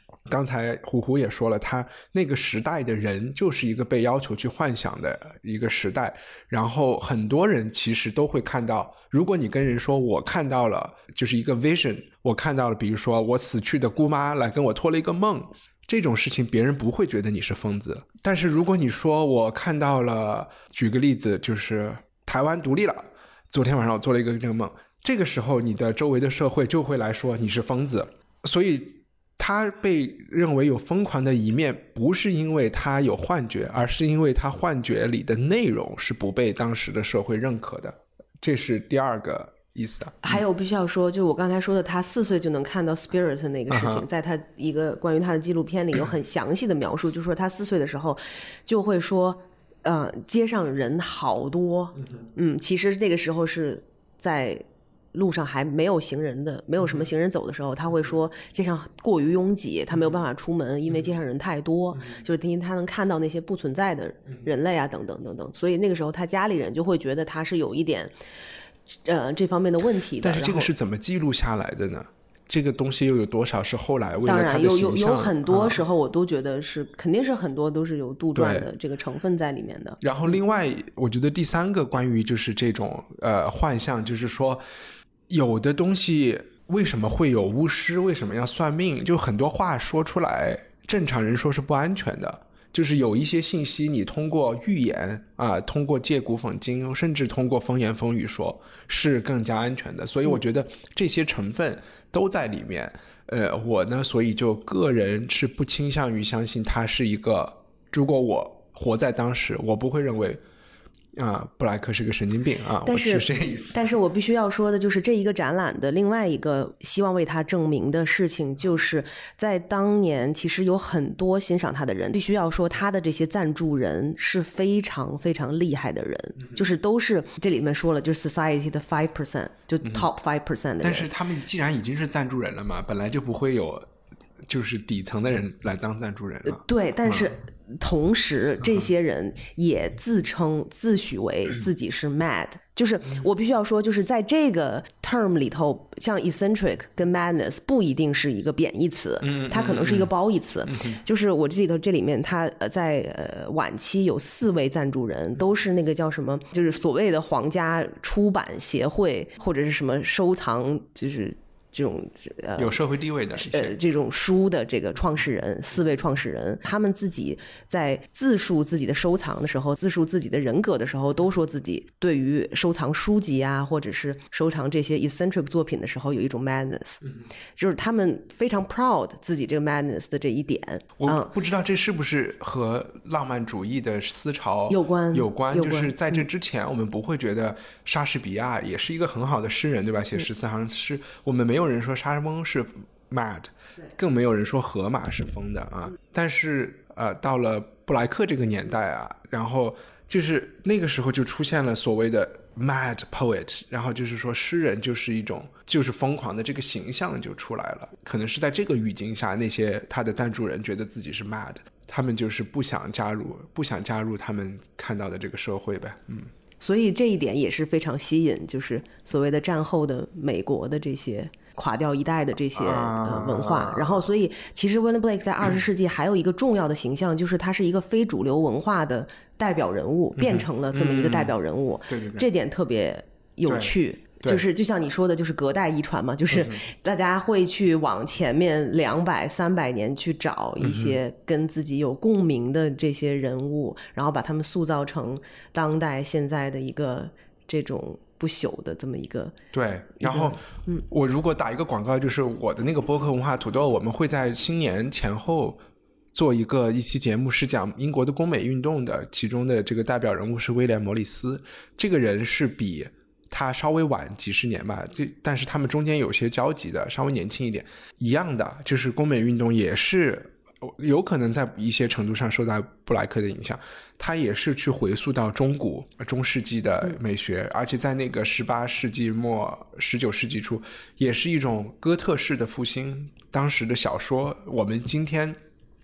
刚才虎虎也说了，他那个时代的人就是一个被要求去幻想的一个时代。然后很多人其实都会看到，如果你跟人说我看到了，就是一个 vision，我看到了，比如说我死去的姑妈来跟我托了一个梦，这种事情别人不会觉得你是疯子。但是如果你说我看到了，举个例子就是。台湾独立了，昨天晚上我做了一个这个梦，这个时候你的周围的社会就会来说你是疯子，所以他被认为有疯狂的一面，不是因为他有幻觉，而是因为他幻觉里的内容是不被当时的社会认可的，这是第二个意思啊。还有必须要说，就我刚才说的，他四岁就能看到 spirit 那个事情，在他一个关于他的纪录片里有很详细的描述，就说他四岁的时候就会说。嗯，街上人好多，嗯，其实那个时候是在路上还没有行人的，没有什么行人走的时候，他会说街上过于拥挤，他没有办法出门，因为街上人太多，就是因为他能看到那些不存在的人类啊，等等等等，所以那个时候他家里人就会觉得他是有一点，呃，这方面的问题。但是这个是怎么记录下来的呢？这个东西又有多少是后来为了他的形象？有有有很多时候，我都觉得是肯定是很多都是有杜撰的这个成分在里面的。然后另外，我觉得第三个关于就是这种呃幻象，就是说有的东西为什么会有巫师？为什么要算命？就很多话说出来，正常人说是不安全的。就是有一些信息，你通过预言啊，通过借古讽今，甚至通过风言风语说，是更加安全的。所以我觉得这些成分。都在里面，呃，我呢，所以就个人是不倾向于相信他是一个。如果我活在当时，我不会认为。啊，布莱克是个神经病啊！但是这个意思。但是我必须要说的就是，这一个展览的另外一个希望为他证明的事情，就是在当年，其实有很多欣赏他的人，必须要说他的这些赞助人是非常非常厉害的人，就是都是这里面说了，就是 society 的 five percent，就 top five percent 的人。但是他们既然已经是赞助人了嘛，本来就不会有就是底层的人来当赞助人了。对，但是。同时，这些人也自称、自诩为自己是 mad，就是我必须要说，就是在这个 term 里头，像 eccentric 跟 madness 不一定是一个贬义词，它可能是一个褒义词。就是我记得这里面，他在呃晚期有四位赞助人，都是那个叫什么，就是所谓的皇家出版协会或者是什么收藏，就是。这种呃有社会地位的呃这种书的这个创始人，四位创始人，他们自己在自述自己的收藏的时候，自述自己的人格的时候，都说自己对于收藏书籍啊，或者是收藏这些 eccentric 作品的时候，有一种 madness，、就是他们非常 proud 自己这个 madness 的这一点。我嗯，不知道这是不是和浪漫主义的思潮有关有关，就是在这之前，我们不会觉得莎士比亚也是一个很好的诗人，对吧？嗯写十四行诗，我们没有人说莎翁是 mad，更没有人说荷马是疯的啊。但是呃，到了布莱克这个年代啊，然后就是那个时候就出现了所谓的 mad poet，然后就是说诗人就是一种就是疯狂的这个形象就出来了。可能是在这个语境下，那些他的赞助人觉得自己是 mad，他们就是不想加入，不想加入他们看到的这个社会呗。嗯，所以这一点也是非常吸引，就是所谓的战后的美国的这些垮掉一代的这些呃文化。然后，所以其实 William Blake 在二十世纪还有一个重要的形象，就是他是一个非主流文化的代表人物，变成了这么一个代表人物。对对对这点特别有趣。就是就像你说的，就是隔代遗传嘛，就是大家会去往前面两百、三百年去找一些跟自己有共鸣的这些人物，然后把他们塑造成当代现在的一个这种不朽的这么一个对。然后，嗯我如果打一个广告，就是我的那个播客文化土豆，我们会在新年前后。做一个一期节目是讲英国的工美运动的，其中的这个代表人物是威廉·摩里斯。这个人是比他稍微晚几十年吧，这但是他们中间有些交集的，稍微年轻一点。一样的，就是工美运动也是有可能在一些程度上受到布莱克的影响，他也是去回溯到中古中世纪的美学，而且在那个十八世纪末、十九世纪初，也是一种哥特式的复兴。当时的小说，我们今天